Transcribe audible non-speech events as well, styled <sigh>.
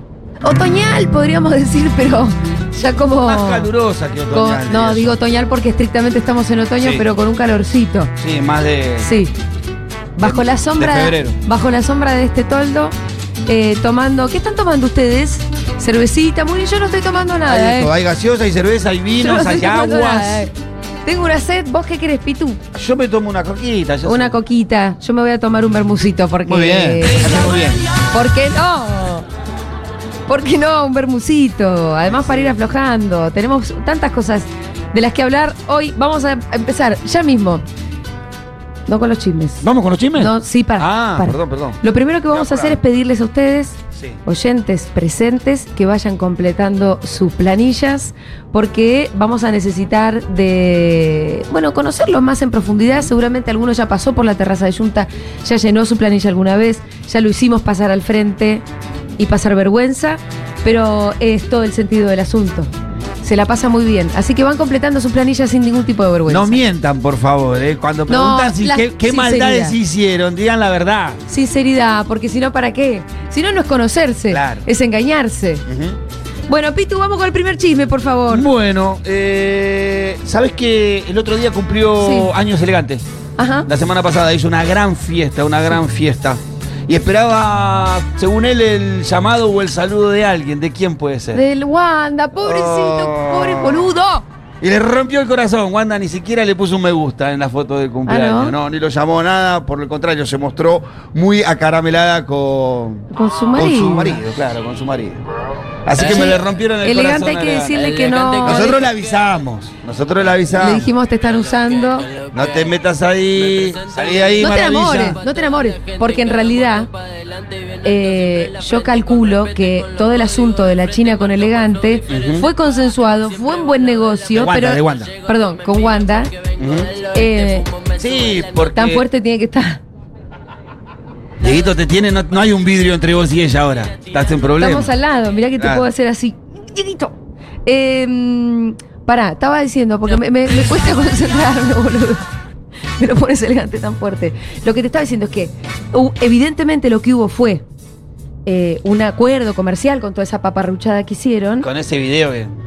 Otoñal, podríamos decir, pero ya como... Más calurosa que con- otoñal. no, eso. digo otoñal porque estrictamente estamos en otoño, Sí. pero con un calorcito. Sí, más de. Sí. Bajo De- la de sombra. febrero. bajo la sombra de este toldo. eh, tomando. ¿Qué están tomando ustedes? Cervecita, muy bien, yo no estoy tomando Hay, nada, de eh. todo, hay gaseosa, hay cerveza, hay Yo no vinos, estoy hay tomando aguas. nada, eh. Tengo una sed, vos qué querés, Pitu. Yo me tomo una coquita. yo Una sé. coquita. Yo me voy a tomar un bermucito porque. Muy bien, haces muy bien. ¿Por qué no? ¿Por qué no? Un bermucito. Además, para ir aflojando. Tenemos tantas cosas de las que hablar. Hoy vamos a empezar ya mismo. No con los chismes. ¿Vamos con los chismes? No, sí, para. Ah, perdón, perdón. Lo primero que vamos a Ya, para. hacer es pedirles a ustedes, Sí. oyentes presentes, que vayan completando sus planillas, porque vamos a necesitar de, bueno, conocerlos más en profundidad. Seguramente alguno ya pasó por la terraza de Junta, ya llenó su planilla alguna vez, ya lo hicimos pasar al frente y pasar vergüenza, pero es todo el sentido del asunto. Se la pasa muy bien. Así que van completando sus planillas sin ningún tipo de vergüenza. No mientan, por favor. eh. Cuando preguntan si la- qué, qué sinceridad. maldades hicieron, digan la verdad. Sinceridad, porque si no, ¿para qué? Si no, no es conocerse, Claro. es engañarse. Bueno, Pitu, vamos con el primer chisme, por favor. Bueno, eh, ¿sabes que el otro día cumplió Sí. años elegantes? Ajá. La semana pasada hizo una gran fiesta, una gran fiesta. Y esperaba, según él, el llamado o el saludo de alguien. ¿De quién puede ser? Del Wanda, pobrecito, Oh. pobre boludo. Y le rompió el corazón. Wanda ni siquiera le puso un me gusta en la foto del cumpleaños. ¿Ah, ¿no? no? ni lo llamó nada. Por el contrario, se mostró muy acaramelada con, Con su con marido. su marido. Claro, con su marido. Así que Sí. me le rompieron el Elegante hay corazón. que a Leandro. decirle que no. Nosotros le avisamos. Nosotros le avisamos. Le dijimos te están usando. no te metas ahí. Salí de ahí, No te maravilla. enamores, no te enamores, porque en realidad eh, yo calculo que todo el asunto de la China con elegante fue consensuado, fue un buen negocio, De Wanda, pero de Wanda. perdón, con Wanda, eh, Sí, porque. tan fuerte tiene que estar. Dieguito, te tiene. No, no hay un vidrio entre vos y ella ahora. Estás en problema. Estamos al lado, mirá que te Claro. puedo hacer así. Dieguito. Eh, pará, estaba diciendo, porque me, me- me cuesta <laughs> concentrarme, boludo. Me lo pones elegante tan fuerte. Lo que te estaba diciendo es que hu- evidentemente lo que hubo fue eh, un acuerdo comercial con toda esa paparruchada que hicieron, Con ese video que.